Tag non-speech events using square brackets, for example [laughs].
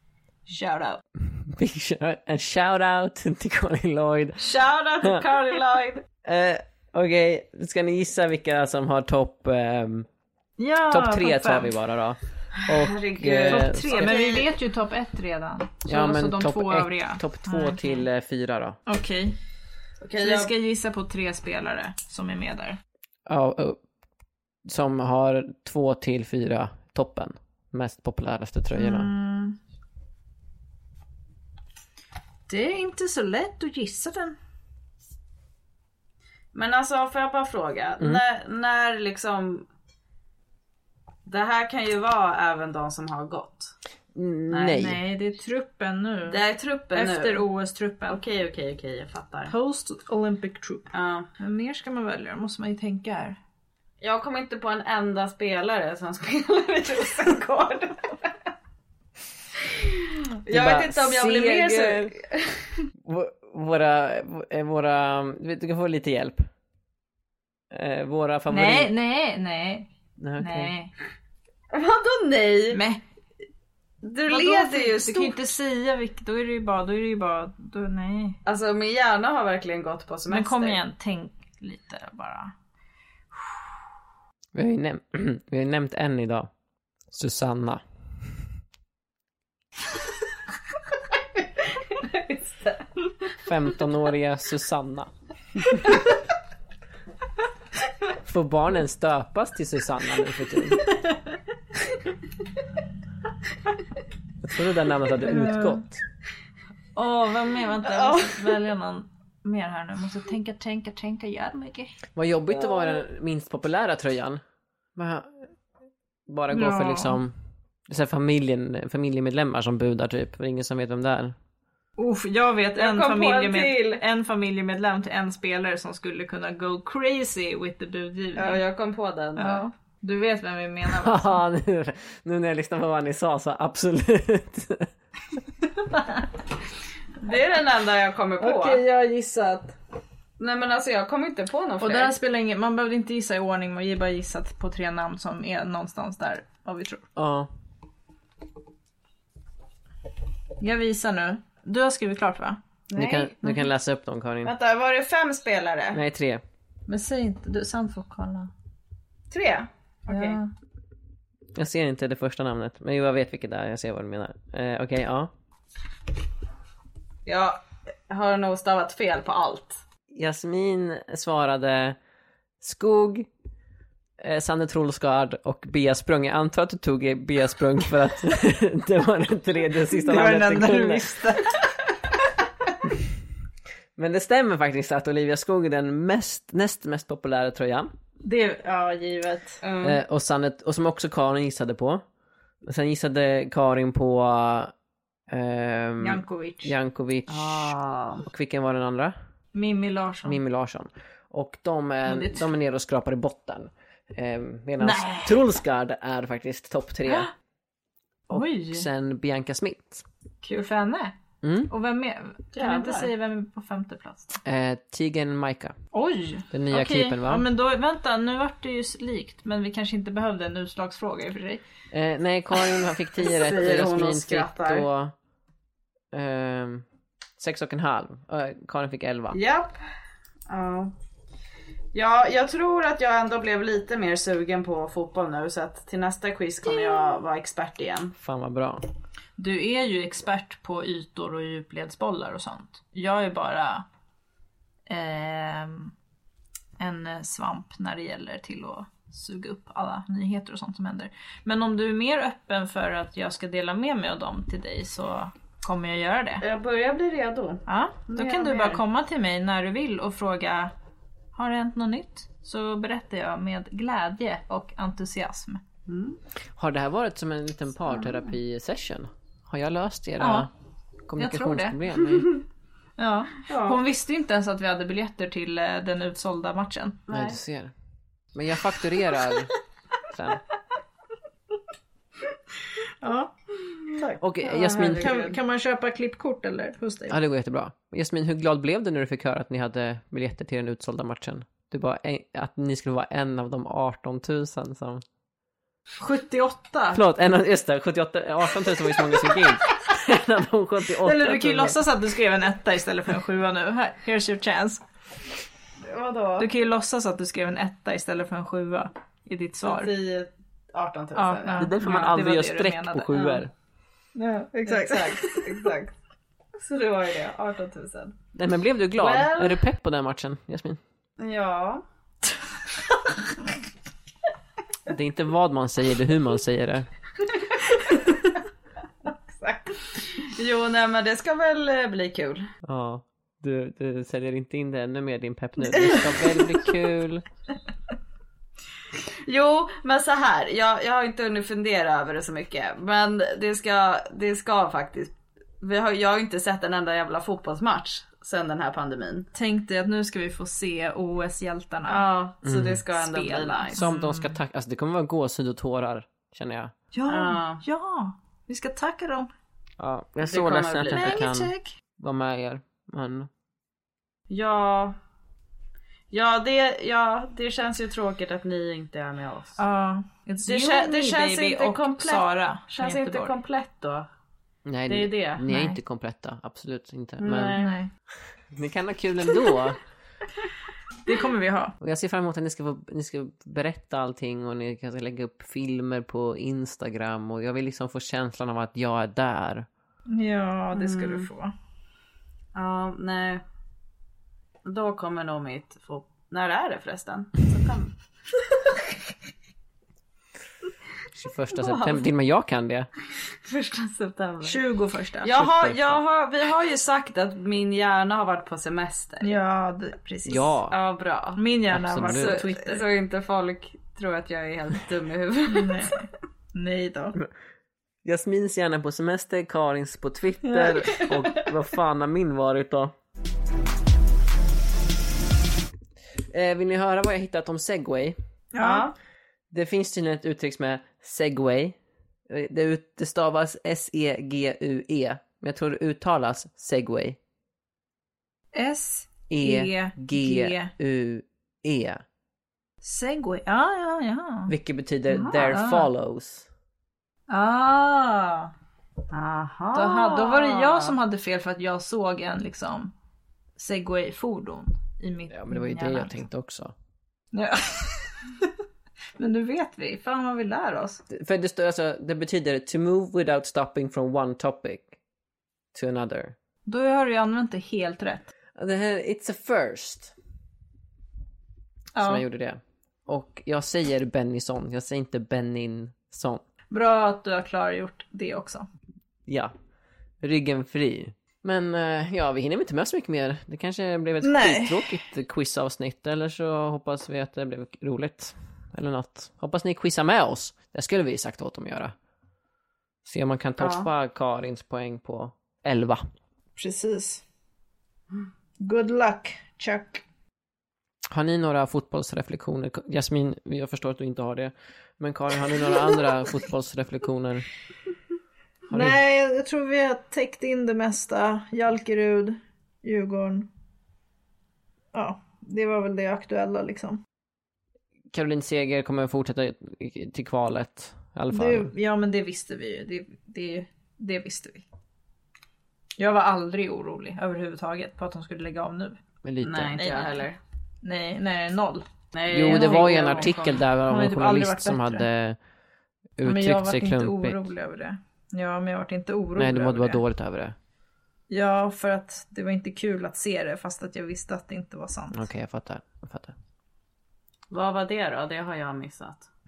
Shout out. Big shout- [laughs] En shout-out till Karin Lloyd. Shoutout [laughs] till Carly Lloyd! Eh, Okej, ska ni gissa vilka som har topp... ehm, Ja, topp tre topp tar fem. vi bara [laughs] då. Och, eh, Topp tre, ska- men vi vet ju topp ett redan. Så, Ja så men de topp två övriga. ett, topp två okej. till eh, fyra då. Okej, Okej, vi jag ska gissa på tre spelare som är med där. Ja, och- som har två till fyra toppen. Mest populäraste tröjorna. Mm. Det är inte så lätt att gissa den. Men alltså får jag bara fråga. Mm. När, när liksom. Det här kan ju vara även de som har gått. Mm, nej. Nej. Nej, det är truppen nu. Det är truppen Efter nu. OS-truppen. Okej okej okej jag fattar. Post Olympic trupp. Ja. Men mer ska man välja, då måste man ju tänka här. jag kom inte på en enda spelare som [laughs] spelar i Rosengård. jag bara, vet inte om jag blir mer seger. sur. V- Våra, eh, våra, du vet, du kan få lite hjälp. Eh, våra favorit... Nej, nej, nej, Nej, okej. nej. Vadå nej? Men Du vadå leder för- ju Du kan ju stort. inte säga vilket, då är det ju bara, då är det ju bara, då, nej. Alltså min hjärna har verkligen gått på semester. Men kom igen, tänk lite bara. Vi, har ju näm- [clears throat] vi har ju nämnt en idag. Susanna. Just det. 15-åriga Susanna. Får barnen stöpas till Susanna nu för tiden? Jag trodde det där namnet hade utgått. Åh, vem mer? Vänta, jag måste välja någon mer här nu. Måste tänka, tänka, tänka jättemycket. Vad jobbigt att vara den minst populära tröjan. Bara- Bara gå för Ja. liksom så här familjen, familjemedlemmar som budar typ. Det är ingen som vet vem det är. [laughs] Uff, jag vet kom en, på familjemed- en till. en familjemedlem till en spelare som skulle kunna go crazy with the budgivning. Ja, jag kom på den. Ja. Du vet vem vi [laughs] menar va? Haha, nu, nu när jag lyssnar på vad ni sa så absolut. [laughs] Det är den enda jag kommer på. jag har gissat. Nej men alltså jag kommer inte på någon Och fler. där spelar ingen, man behövde inte gissa i ordning, man har bara gissat på tre namn som är någonstans där, vad vi tror. Ja. Jag visar nu. Du har skrivit klart va? Du kan, du kan läsa upp dem Karin. Vänta, var det fem spelare? Nej, tre. Men säg inte, du, Sam får kolla. Tre? Okej. Ja. Jag ser inte det första namnet. Men jo, jag vet vilket det är. Jag ser vad du menar. Eh, Okej, ja. Jag har nog stavat fel på allt. Jasmin svarade Skog, eh, Sander Trollsgard och Bea Sprung. Jag antar att du tog Bea Sprung för att [laughs] det var det tredje och sista Det var den namnet enda du du kunde. visste. [laughs] Men det stämmer faktiskt att Olivia Skog är den mest, näst mest populära tröjan. Det, ja givet. Eh, och, Sannet, och som också Karin gissade på. Och sen gissade Karin på ehm, Jankovic. Ah. Jankovic. Och vilken var den andra? Mimmi Larsson. Mimmi Larsson. Och de är, Men det- de är nere och skrapar i botten. Eh, Medan Nej. Trollsgard är faktiskt topp tre. Oj, Sen Bianca Smith. kul för henne. Mm. Och vem är, kan vi inte säga vem är på femte plats? Eh, Tigen Maika. Oj! Den nya Okej. keepern, va? Ja men då, vänta nu vart det ju likt men vi kanske inte behövde en utslagsfråga i och för sig. Eh, nej, Karin han fick 10 rätt och Säger hon och Jasmin fick skrattar. då ehm, sex och en halv. Eh, Karin fick 11. Japp. Ja. Ja, jag tror att jag ändå blev lite mer sugen på fotboll nu så att till nästa quiz kommer jag vara expert igen. Fan vad bra. Du är ju expert på ytor och djupledsbollar och sånt. Jag är bara ehm, en svamp när det gäller till att suga upp alla nyheter och sånt som händer. Men om du är mer öppen för att jag ska dela med mig av dem till dig så kommer jag göra det. Jag börjar bli redo. Ja, då Mer kan och du bara mer. komma till mig när du vill och fråga Har det hänt något nytt? Så berättar jag med glädje och entusiasm. Har det här varit som en liten parterapi-session? Har jag löst era Ja, kommunikationsproblem? Nej, Ja. Hon visste ju inte ens att vi hade biljetter till eh, den utsålda matchen. Nej, du ser. Men jag [laughs] fakturerar sen. Ja. Och eh, Jasmin, Kan, kan man köpa klippkort eller hos dig? Ja, det går jättebra. Jasmin, hur glad blev du när du fick höra att ni hade biljetter till den utsålda matchen? Du bara, en, att ni skulle vara en av de 18 000 som... 78! Förlåt, en av, just det, 78, 18 000 var ju så många som gick [laughs] in. En av de 78 Eller du kan 000. ju låtsas att du skrev en etta istället för en sjua nu. Här, here's your chance. Vadå? Du kan ju låtsas att du skrev en etta istället för en sjua i ditt svar. 10, 18 000. Ja, Det ja. är därför Ja, man det aldrig var gör det du streck menade. på sjuor. Ja, Exakt. exakt, exakt. Så det var ju det, 18 000. Nej men blev du glad? Well- Är du pepp på den matchen, Jasmin? Ja. Det är inte vad man säger, det är hur man säger det. Jo, nej men det ska väl eh, bli kul. Ja, du, du säljer inte in det ännu mer din pepp nu. Det ska [laughs] väl bli kul. Jo, men så här. Jag, jag har inte hunnit fundera över det så mycket. Men det ska, det ska faktiskt. Vi har, jag har inte sett en enda jävla fotbollsmatch sen den här pandemin. Tänk dig att nu ska vi få se OS-hjältarna. Ja, så Mm. det ska ändå bli Spela. nice. Som de ska tacka, alltså det kommer vara gåshud och tårar känner jag. Ja, Ja. ja. Vi ska tacka dem. Ja, jag är så kommer ledsen att bli- jag inte kan Check. vara med er. Men Ja. Ja det, ja, det känns ju tråkigt att ni inte är med oss. Ja. It's Det you kä- and det me, känns baby, inte och komplett. Sara från känns inte Göteborg. komplett då. nej, Det är ni- det. ni är Nej. inte kompletta. Absolut inte. Men Nej. Nej. ni kan ha kul ändå. Det kommer vi ha. Och jag ser fram emot att ni ska, få, ni ska berätta allting och ni kan lägga upp filmer på Instagram och jag vill liksom få känslan av att jag är där. Ja, det ska du få. Ja, nej. Då kommer nog mitt fot... När är det förresten? September? 21 september. Till och med jag kan det. [laughs] Första september. 21. Jag har, jag har, vi har ju sagt att min hjärna har varit på semester. Ja, det, precis. Ja. Ja, bra. Min hjärna har varit Absolut. på Så, Twitter. så inte folk tror att jag är helt dum i huvudet. Nej. [laughs] Nej då. Jasmins hjärna på semester, Karins på Twitter och vad fan har min varit då? Eh, vill ni höra vad jag hittat om segway? Ja. Det finns tydligen ett uttryck som är segway. Eh, Det, ut, det stavas E S-E-G-U-E. Men jag tror det uttalas segway. S. E, G. E-G-U-E. Segway. Ja, ja, ja. E, Vilket betyder Ah. there follows. Ah. Aha. Då, ha, då var det jag som hade fel för att jag såg en liksom segway-fordon i mitt Ja men det var ju min det hjärna. jag tänkte också. Ja. [laughs] men nu vet vi. Fan vad vi lär oss. För det, står, alltså, det betyder to move without stopping from one topic to another. Då har du ju använt det helt rätt. Det här, it's a first. Som jag Ja. gjorde det. Och jag säger Bennison, jag säger inte Benninson. Bra att du har klargjort det också. Ja. Ryggen fri. Men eh, ja, vi hinner inte med så mycket mer. Det kanske blev ett Nej. skittråkigt quizavsnitt eller så hoppas vi att det blev roligt. Eller något. Hoppas ni quizar med oss. Det skulle vi sagt åt dem att göra. Se om man kan toppa Karins poäng på 11. Precis. Good luck Chuck. Har ni några fotbollsreflektioner? Jasmin, jag förstår att du inte har det. Men Karin, har ni några [laughs] andra fotbollsreflektioner? Har ni- Nej, jag tror vi har täckt in det mesta. Jalkerud, Djurgården. Ja, det var väl det aktuella liksom. Caroline Seger kommer fortsätta i- till kvalet i alla fall. Det, ja men det visste vi ju. Det, det, det visste vi. Jag var aldrig orolig överhuvudtaget på att de skulle lägga av nu. Men lite. Nej, inte jag Nej. heller. Nej, nej noll. Nej, Jo, det jag var ju en tänker om- artikel där har av ju en typ aldrig journalist som varit hade men jag uttryckt var sig inte klumpigt. orolig över det. Ja men jag var inte orolig Nej, du mådde över vara det. dåligt över det. Ja för att det var inte kul att se det fast att jag visste att det inte var sant. Okej, jag fattar. Jag fattar. Vad var det då? Det har jag missat.